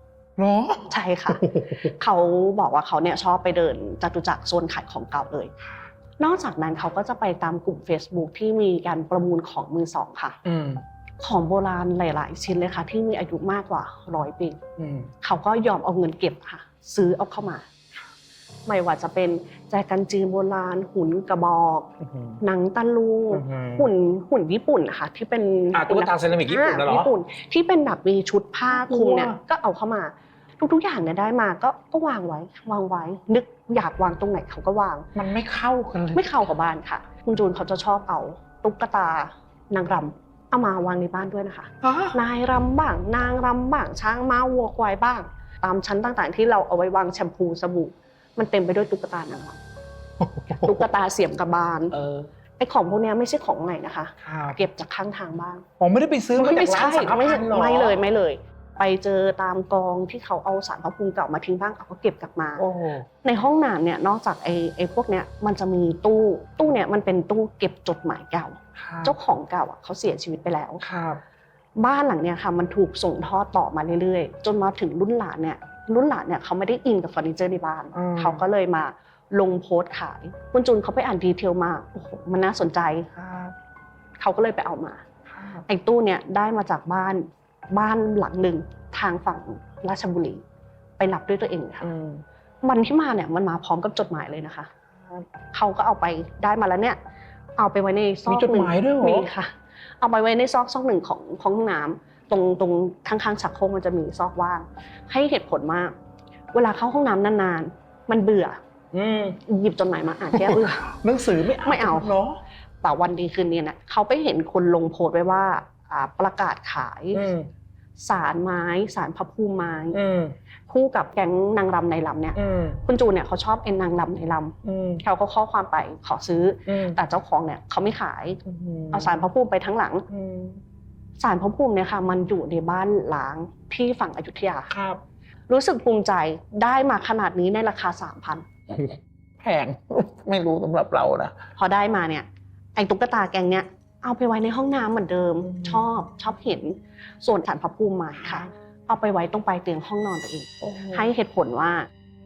เหรอใช่ค่ะ เขาบอกว่าเขาเนี่ยชอบไปเดินจตุจักรโซนขายของเก่าเลย นอกจากนั้นเขาก็จะไปตามกลุ่ม Facebook ที่มีการประมูลของมือสองค่ะอืมของโบราณหลาย ๆ ชิ้นเลยค่ะ ที่มีอายุมากกว่าร้อยปีอืมเขาก็ยอมเอาเงินเก็บค่ะ ซื้อเอาเข้ามาไม่ว่าจะเป็นแจกันจีนโบราณ หุ่นกระบอกอื้อหือหนังตะลูอื้อหือหุ่นหุ่นญี่ปุ่นนะคะที่เป็นอะตุ๊กตาเซรามิกญี่ปุ่นน่ะเหรอญี่ปุ่น ที่เป็นแบบมีชุดผ้าคลุมเนี่ยว้าก็เอาเข้ามา ทุกๆอย่างเนี่ยได้มาก็ก็วางไว้วางไว้ นึกอยากวางตรงไหนเขาก็วาง มันไม่เข้ากันเลยไม่เข้ากับบ้านค่ะ คุณจูนเขาจะชอบเอาตุ๊กตานางรำเอามาวางในบ้านด้วยนะคะฮะนายรำบ้างนางรำบ้างช้างม้าวัวควายบ้าง ตามชั้นต่างๆ ที่เราเอาไว้วางแชมพูสบู่มันเต็มไปด้วยตุ๊กตานางรำตุ๊กตาเสียมกระบาลเออไอ้ของพวกเนี้ยไม่ใช่ของใหม่นะคะครับเก็บจากข้างทางบ้างผมไม่ได้ไปซื้อมาจากร้านสังฆไม่พันธ์หรอไม่เลยไม่เลย ไปเจอตามกองที่เขาเอาสารพระภูมิเก่ามาทิ้งบ้างเขาก็เก็บกลับมาโอ้โหในห้องน้ำเนี่ยนอกจากไอ้ไอ้พวกเนี้ยมันจะมีตู้ตู้เนี่ยมันเป็นตู้เก็บจดหมายเก่าครับเจ้าของเก่าอะเขาเสียชีวิตไปแล้วครับบ้านหลังเนี่ยค่ะมันถูกส่งทอดต่อมาเรื่อยๆ จนมาถึงรุ่นหลานเนี่ยรุ่นหลานเนี่ยเขาไม่ได้อินกับเฟอร์นิเจอร์ในบ้านอืมเขาก็เลยมาลงโพสต์ขายคุณจูนเขาไปอ่านดีเทลมาโอ้โหมันน่าสนใจครับเขาก็เลยไปเอามาครับไอ้ตู้เนี่ยได้มาจากบ้าน บ้านหลังหนึ่งทางฝั่งราชบุรี ไปรับด้วยตัวเองเลยค่ะอืมวันที่มาเนี่ยมันมาพร้อมกับจดหมายเลยนะคะเขาก็เอาไปได้มาแล้วเนี่ย เอาไปไว้ในซอกมีจดหมายด้วยเหรอมีค่ะ เอาไปไว้ในซอกซอกหนึ่งของของห้องน้ำตรงตรงข้างๆชักโครกมันจะมีซอกว่าง ให้เหตุผลมาก เวลาเข้าห้องน้ำนานๆ มันเบื่ออืมหยิบจดหมายมาอ่านแก้เบื่อหนังสือไม่ไม่เอาเนาะแต่วันดีคืนนี้นะเขาไปเห็นคนลงโพสต์ไว้ว่าอ่า ประกาศขายอืมสารไม้สารพระภูมิไม้อืมคู่กับแก๊งนางรำในลำเนี่ยอืมคุณจูนเนี่ยเขาชอบเอ็นนางรำในลอืมำเขาก็ข้อความไปขอซื้ออืมแต่เจ้าของเนี่ยเขาไม่ขายมเอาสารพระภูมิไปทั้งหลังอืมสารพระภูมิเนี่ยค่ะ มันอยู่ในบ้านล้างที่ฝั่งอยุธยาครับ รู้สึกภูมิใจได้มาขนาดนี้ในราคาสามพันแพงไม่รู้สำหรับเรานะพอได้มาเนี่ยไอ้ตุ๊กตาแกงเนี่ย เอาไปไว้ในห้องน้ำเหมือนเดิมอืมชอบชอบเห็น ส่วนสารพระภูมิมาค่ะ เอาไปไว้ตรงปลายเตียงห้องนอนตัวเอง ให้เหตุผลว่า